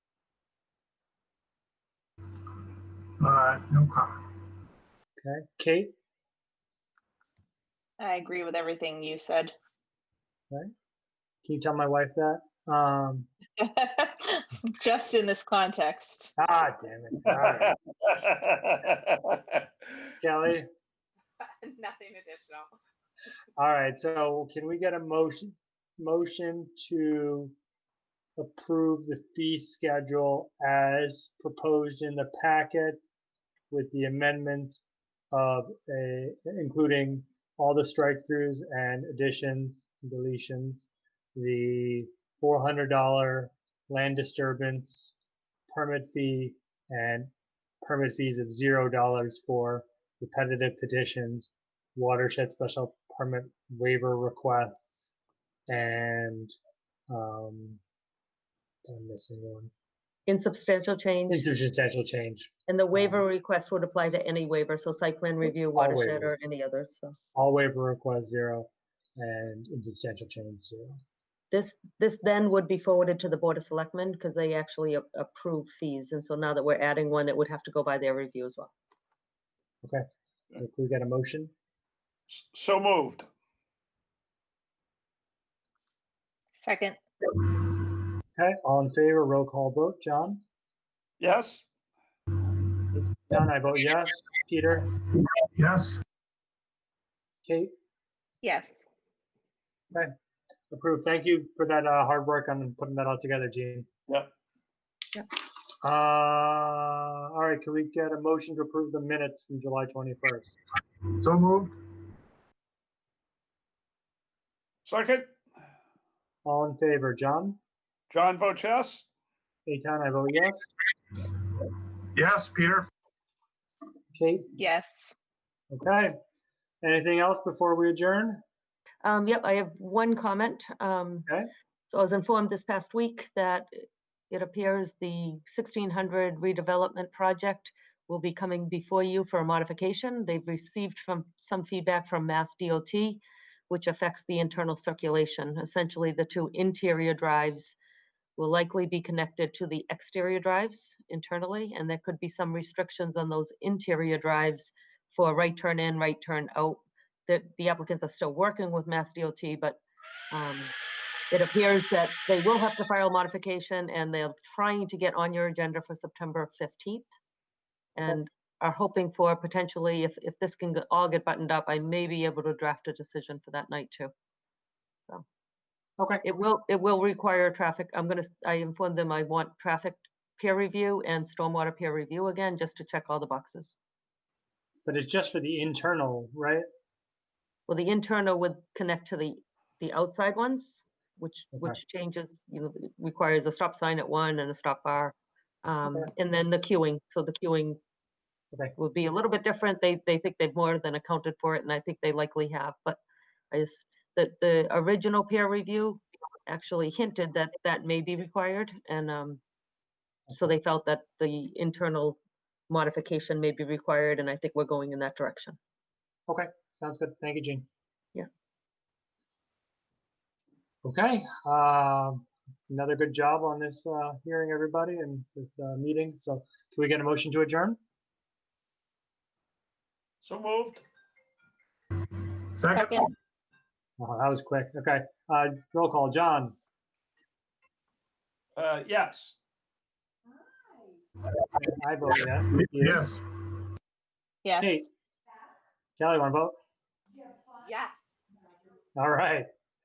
Uh, no comment. Okay. Kate? I agree with everything you said. Can you tell my wife that? Um, Just in this context. ah, damn it. All right. Kelly? Nothing additional. All right, so can we get a motion, motion to approve the fee schedule as proposed in the packet with the amendments of a, including all the strike-throughs and additions, and deletions, the four hundred dollar land disturbance permit fee and permit fees of zero dollars for repetitive petitions watershed special permit waiver requests and um I'm missing one. Insubstantial change, Insubstantial change. and the waiver request would apply to any waiver, so site plan review, watershed, waivers. or any others, so. All waiver requests zero and insubstantial change zero. This, this then would be forwarded to the Board of Selectmen, because they actually a- approve fees, and so now that we're adding one, it would have to go by their review as well. If we get a motion, S- So moved. Second, okay, all in favor, roll call vote. John? Yes? John, I vote yes. Peter? Yes, Kate? yes. Approved. Thank you for that uh, hard work on putting that all together, Gene. Yep. Yep. Uh, all right, can we get a motion to approve the minutes from July twenty-first? so moved. Second? All in favor, John? John votes yes? Eitan, I vote yes. Yes, Peter. Kate, Yes. okay. Anything else before we adjourn? Um, yep, I have one comment. Um, Okay. so I was informed this past week that it appears the sixteen hundred redevelopment project will be coming before you for a modification. They've received from, some feedback from Mass DOT, which affects the internal circulation. Essentially, the two interior drives will likely be connected to the exterior drives internally, and there could be some restrictions on those interior drives for right turn in, right turn out that the applicants are still working with Mass DOT, but um, it appears that they will have to file modification and they're trying to get on your agenda for September 15th. And are hoping for potentially, if, if this can get- all get buttoned up, I may be able to draft a decision for that night too. So. Okay. It will, it will require traffic. I'm gonna, s- I informed them I want traffic peer review and stormwater peer review again, just to check all the boxes. But it's just for the internal, right? Well, the internal would connect to the, the outside ones, which, Okay. which changes, you know, th- requires a stop sign at one and a stop bar. Um, Okay. and then the queuing, so the queuing Okay. will be a little bit different. They, they think they've more than accounted for it, and I think they likely have, but I just, the, the original peer review actually hinted that that may be required, and, um, so they felt that the internal modification may be required, and I think we're going in that direction. Okay, sounds good. Thank you, Gene. Yeah. Okay, um, another good job on this uh, hearing, everybody, and this uh, meeting. So can we get a motion to adjourn? So moved. Second, Second, Oh, that was quick. Okay, uh, roll call. John, Uh, yes. I vote yes. Peter? yes. yes. Kate? Kelly, want to vote? Yes. All right.